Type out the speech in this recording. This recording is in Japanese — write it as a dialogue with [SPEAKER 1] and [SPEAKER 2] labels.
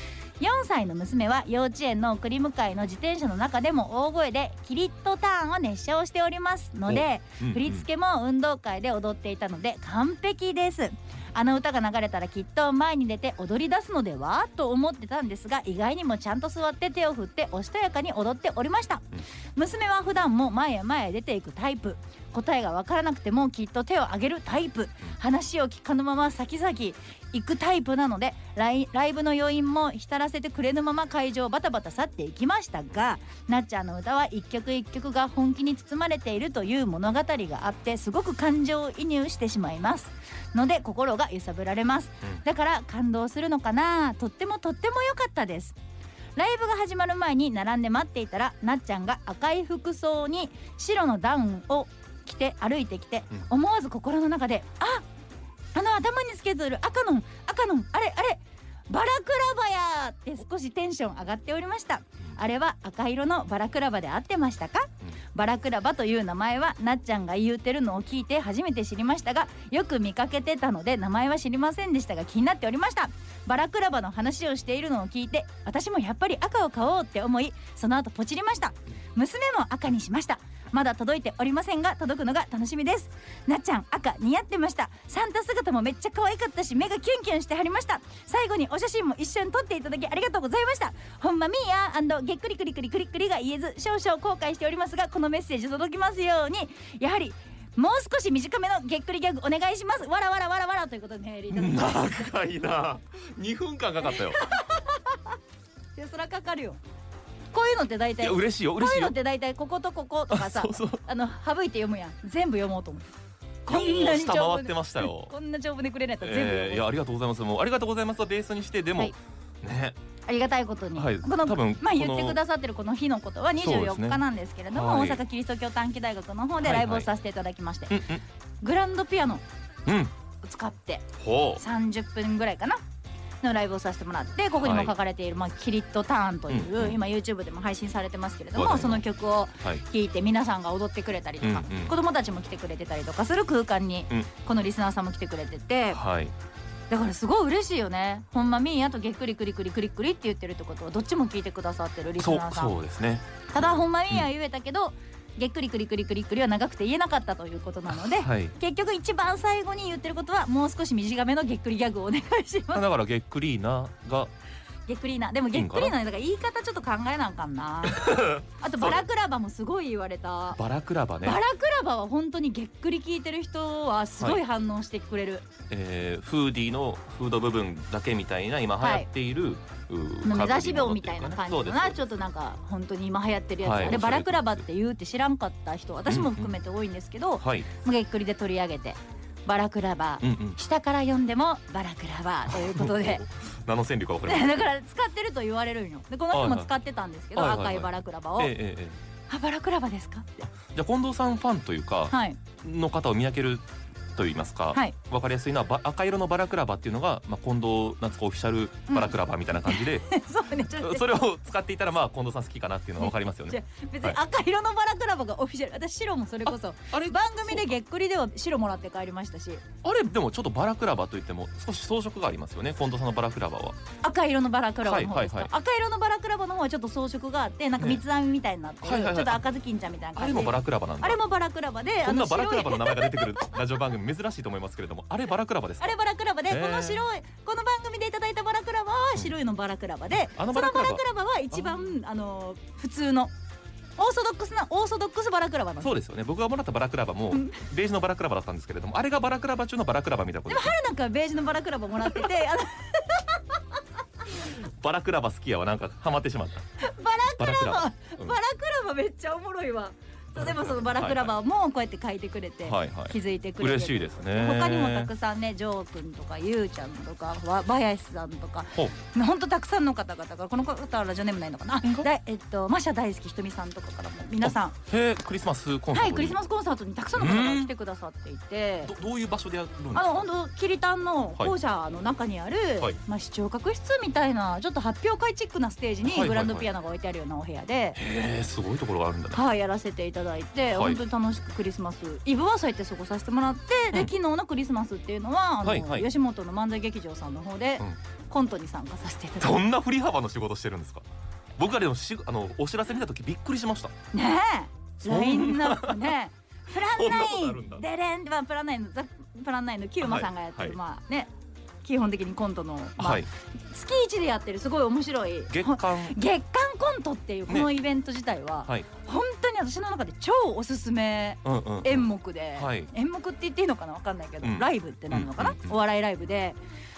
[SPEAKER 1] 4歳の娘は幼稚園の送り迎えの自転車の中でも大声でキリッとターンを熱唱しておりますので、
[SPEAKER 2] うんうん
[SPEAKER 1] 振り付けも運動会で踊っていたので完璧ですあの歌が流れたらきっと前に出て踊り出すのではと思ってたんですが意外にもちゃんと座って手を振っておしとやかに踊っておりました、
[SPEAKER 2] うん
[SPEAKER 1] 娘は普段も前へ前へ出ていくタイプ答えが分からなくてもきっと手を挙げるタイプ話を聞かぬまま先々行くタイプなのでライライブの余韻も浸らせてくれぬまま会場をバタバタ去っていきましたがなっちゃんの歌は一曲一曲が本気に包まれているという物語があってすごく感情移入してしまいますので心が揺さぶられます、
[SPEAKER 2] うん
[SPEAKER 1] だから感動するのかなとってもとっても良かったですライブが始まる前に並んで待っていたらなっちゃんが赤い服装に白のダウンを着て歩いてきて、
[SPEAKER 2] うん
[SPEAKER 1] 思わず心の中で「ああの頭につけてる赤の赤のあれあれバラクラバや!」って少しテンション上がっておりましたあれは赤色のバラクラバで合ってましたか
[SPEAKER 2] うん
[SPEAKER 1] バラクラバという名前はなっちゃんが言うてるのを聞いて初めて知りましたがよく見かけてたので名前は知りませんでしたが気になっておりましたバラクラバの話をしているのを聞いて私もやっぱり赤を買おうって思いその後ポチりました娘も赤にしましたまだ届いておりませんが届くのが楽しみですなっちゃん赤似合ってましたサンタ姿もめっちゃ可愛かったし目がキュンキュンしてはりました最後にお写真も一緒に撮っていただきありがとうございましたほんまミーやげっくりくりくりくりくりが言えず少々後悔しておりますがこのメッセージ届きますようにやはりもう少し短めのげっくりギャグお願いしますわらわらわらわらということでメールいただきまし
[SPEAKER 2] 長いな2分間か かったよ
[SPEAKER 1] たでそらかかるよこういうのって大
[SPEAKER 2] い
[SPEAKER 1] 体
[SPEAKER 2] や
[SPEAKER 1] こ
[SPEAKER 2] 嬉しいよ
[SPEAKER 1] う
[SPEAKER 2] 嬉
[SPEAKER 1] い
[SPEAKER 2] しいう
[SPEAKER 1] の
[SPEAKER 2] よ
[SPEAKER 1] って大体こことこことかさ
[SPEAKER 2] そうそう
[SPEAKER 1] あの省いて読むやん全部読もうと思ってこんな
[SPEAKER 2] よう
[SPEAKER 1] に
[SPEAKER 2] 下
[SPEAKER 1] 丈夫
[SPEAKER 2] 回ってました よ
[SPEAKER 1] こんな丈夫でくれないと全部読もう
[SPEAKER 2] えー、いやありがとうございますもうありがとうございますをベースにしてでも、
[SPEAKER 1] はい
[SPEAKER 2] ね
[SPEAKER 1] ありがたいことに、
[SPEAKER 2] はい
[SPEAKER 1] この
[SPEAKER 2] 多分
[SPEAKER 1] まあ
[SPEAKER 2] この
[SPEAKER 1] 言ってくださってるこの日のことは
[SPEAKER 2] そうです
[SPEAKER 1] 24
[SPEAKER 2] ね
[SPEAKER 1] 日なんですけれども、
[SPEAKER 2] はい
[SPEAKER 1] 大阪キリスト教短期大学の方で
[SPEAKER 2] は
[SPEAKER 1] ラ
[SPEAKER 2] いは
[SPEAKER 1] イ
[SPEAKER 2] い
[SPEAKER 1] ブをさせていただきまして、
[SPEAKER 2] うん
[SPEAKER 1] グランドピアノを
[SPEAKER 2] うんうん
[SPEAKER 1] 使って
[SPEAKER 2] ほう
[SPEAKER 1] 30分ぐらいかなのライブをさせてもらってここにも書かれている「まあ、キリットターン」という、
[SPEAKER 2] うんうん
[SPEAKER 1] 今 YouTube でも配信されてますけれど
[SPEAKER 2] わか
[SPEAKER 1] も
[SPEAKER 2] ります
[SPEAKER 1] その曲を
[SPEAKER 2] はい
[SPEAKER 1] 聴いて皆さんが踊ってくれたりとか、
[SPEAKER 2] うんうん
[SPEAKER 1] 子供たちも来てくれてたりとかする空間に、
[SPEAKER 2] うん
[SPEAKER 1] このリスナーさんも来てくれてて
[SPEAKER 2] はい
[SPEAKER 1] だからすごい嬉しいよねほんまみーやとげっくりくりくりくりくりって言ってるってことはどっちも聞いてくださってるリス
[SPEAKER 2] そう
[SPEAKER 1] ナーさん
[SPEAKER 2] そうですね
[SPEAKER 1] ただほんまには言えたけど、げっくりくりくりくりくりは長くて言えなかったということなので、
[SPEAKER 2] はい
[SPEAKER 1] 結局一番最後に言ってることはもう少し短めのげっくりギャグをお願いし ます
[SPEAKER 2] だからげっくりーなが
[SPEAKER 1] げっくりなでもげっくりなだから言い方ちょっと考えなあかんなあとバラクラバもすごい言われた、
[SPEAKER 2] バラクラバね
[SPEAKER 1] バラクラバは本当にげっくり聞いてる人はすごい反応してくれる、
[SPEAKER 2] えー、フーディーのフード部分だけみたいな今流行っている、うー
[SPEAKER 1] の目指
[SPEAKER 2] かぶ
[SPEAKER 1] し
[SPEAKER 2] り物
[SPEAKER 1] 病
[SPEAKER 2] って
[SPEAKER 1] み
[SPEAKER 2] う
[SPEAKER 1] たい
[SPEAKER 2] かね
[SPEAKER 1] な感じ
[SPEAKER 2] そ
[SPEAKER 1] の
[SPEAKER 2] うです
[SPEAKER 1] な
[SPEAKER 2] そう
[SPEAKER 1] ちょっとなんか本当に今流行ってるやつ、
[SPEAKER 2] はい
[SPEAKER 1] あ
[SPEAKER 2] おっしゃ
[SPEAKER 1] れ
[SPEAKER 2] る
[SPEAKER 1] バラクラバって言うって知らんかった人私も含めて多いんですけど、
[SPEAKER 2] ですはい
[SPEAKER 1] もうげっくりで取り上げてバラクラバ
[SPEAKER 2] うんうん
[SPEAKER 1] 下から読んでもバラクラバということ で
[SPEAKER 2] 何の戦力か分かりません
[SPEAKER 1] だから使ってると言われるんよでこの人も使ってたんですけど、
[SPEAKER 2] はいはいはい
[SPEAKER 1] 赤いバラクラバを、
[SPEAKER 2] えええええ
[SPEAKER 1] あバラクラバですかって
[SPEAKER 2] えじゃあ近藤さんファンというか
[SPEAKER 1] はい
[SPEAKER 2] の方を見分けると言いますか、
[SPEAKER 1] はい
[SPEAKER 2] 分かりやすいのはば赤色のバラクラバっていうのが、まあ、近藤夏子オフィシャルバラクラバみたいな感じで、
[SPEAKER 1] そうねちょっと
[SPEAKER 2] それを使っていたらまあ近藤さん好きかなっていうのが分かりますよ
[SPEAKER 1] じゃ
[SPEAKER 2] ね。
[SPEAKER 1] あ別に赤色のバラクラバがオフィシャル私白もそれこそ
[SPEAKER 2] あれ
[SPEAKER 1] 番組でげっくりでは白もらって帰りましたし
[SPEAKER 2] あれでもちょっとバラクラバといっても少し装飾がありますよね近藤さんのバラクラバは。
[SPEAKER 1] 赤色のバラクラバの方ですか、
[SPEAKER 2] はいは
[SPEAKER 1] 赤色のバラクラバの方はちょっと装飾があってなんか三つ編みみたいになってる、
[SPEAKER 2] ねはいはいはい
[SPEAKER 1] ちょっと赤ずきんちゃんみたいな
[SPEAKER 2] あ
[SPEAKER 1] 感
[SPEAKER 2] れ
[SPEAKER 1] じで
[SPEAKER 2] もバラクラバなんだ。
[SPEAKER 1] あれもバラクラバで
[SPEAKER 2] こんなバラ
[SPEAKER 1] 白
[SPEAKER 2] ク
[SPEAKER 1] い
[SPEAKER 2] ラバの名前が出てくるラジオ番組珍しいと思いますけれどもあれバラクラバですか
[SPEAKER 1] あれバラクラバで、
[SPEAKER 2] へー
[SPEAKER 1] この白いこの番組でいただいたバラクラバは白いのバラクラバで、
[SPEAKER 2] あの
[SPEAKER 1] そ
[SPEAKER 2] バ
[SPEAKER 1] の
[SPEAKER 2] ラク
[SPEAKER 1] バ
[SPEAKER 2] ラバ
[SPEAKER 1] ラクラバは一番あの普通のオーソドックスなオーソドックスバラクラバなんです
[SPEAKER 2] そうですよね僕がもらったバラクラバもベージュのバラクラバだったんですけれどもあれがバラクラバ中のバラクラバみたいなことです
[SPEAKER 1] 彼なんかベージュのバラクラバもらっててあの
[SPEAKER 2] バラクラバ好きやわなんかハマってしまった
[SPEAKER 1] バラ
[SPEAKER 2] バラク
[SPEAKER 1] クラ
[SPEAKER 2] ラ
[SPEAKER 1] バ
[SPEAKER 2] バ
[SPEAKER 1] バラクラバめっちゃおもろいわそうでもそのバラクラバもこうやって書いてくれて、
[SPEAKER 2] はいはい
[SPEAKER 1] 気づいてくれて
[SPEAKER 2] 嬉しいですね
[SPEAKER 1] 他にもたくさんねジョー君とかゆうちゃんとかわ林さんとか
[SPEAKER 2] ほう
[SPEAKER 1] 本当たくさんの方々からこの方はラジオネームないのかなあだいえっとマシャ大好きひとみさんとかからも皆さん
[SPEAKER 2] へえクリスマスコンサート
[SPEAKER 1] はいクリスマ
[SPEAKER 2] ス
[SPEAKER 1] スコンサートにたくさんの方が来てくださっていて
[SPEAKER 2] どどういう場所でやるん
[SPEAKER 1] あ
[SPEAKER 2] です
[SPEAKER 1] の
[SPEAKER 2] か
[SPEAKER 1] 本当キリタンの
[SPEAKER 2] はい
[SPEAKER 1] 校舎の中にある、
[SPEAKER 2] はい
[SPEAKER 1] まあ、視聴覚室みたいなちょっと発表会チックなステージ
[SPEAKER 2] はいはいは
[SPEAKER 1] に
[SPEAKER 2] い
[SPEAKER 1] グランドピアノが置いてあるようなお部屋で、
[SPEAKER 2] へえすごいところがあるんだね
[SPEAKER 1] はい、やらせていただいて、
[SPEAKER 2] はい
[SPEAKER 1] 本当に楽しくクリスマスイブはそうやって過ごさせてもらって、で
[SPEAKER 2] うん
[SPEAKER 1] 昨日のクリスマスっていうのはあの、
[SPEAKER 2] はいはい
[SPEAKER 1] 吉本の漫才劇場さんの方で、
[SPEAKER 2] うん
[SPEAKER 1] コントに参加させていただい
[SPEAKER 2] どんな振り幅の仕事してるんですか僕はでもしあのお知らせ見た時びっくりしました
[SPEAKER 1] てねえ
[SPEAKER 2] そんな
[SPEAKER 1] ラインナップね。プランナ
[SPEAKER 2] そんなことある
[SPEAKER 1] イ
[SPEAKER 2] んだ
[SPEAKER 1] ンデレン、まあ、プランナインのザプランナインのキューマさんがやってる、
[SPEAKER 2] はいはい
[SPEAKER 1] まあね基本的にコントの、まあ
[SPEAKER 2] はい
[SPEAKER 1] 月一でやってるすごい面白い
[SPEAKER 2] 月間
[SPEAKER 1] 月刊コントっていうこのイベント自体は、
[SPEAKER 2] はい
[SPEAKER 1] 本当に私の中で超おすすめ
[SPEAKER 2] うんうんうん
[SPEAKER 1] 演目で、
[SPEAKER 2] はい
[SPEAKER 1] 演目って言っていいのかなわかんないけど、
[SPEAKER 2] うん
[SPEAKER 1] ライブってなるのかな、
[SPEAKER 2] うんうんうん
[SPEAKER 1] お笑いライブで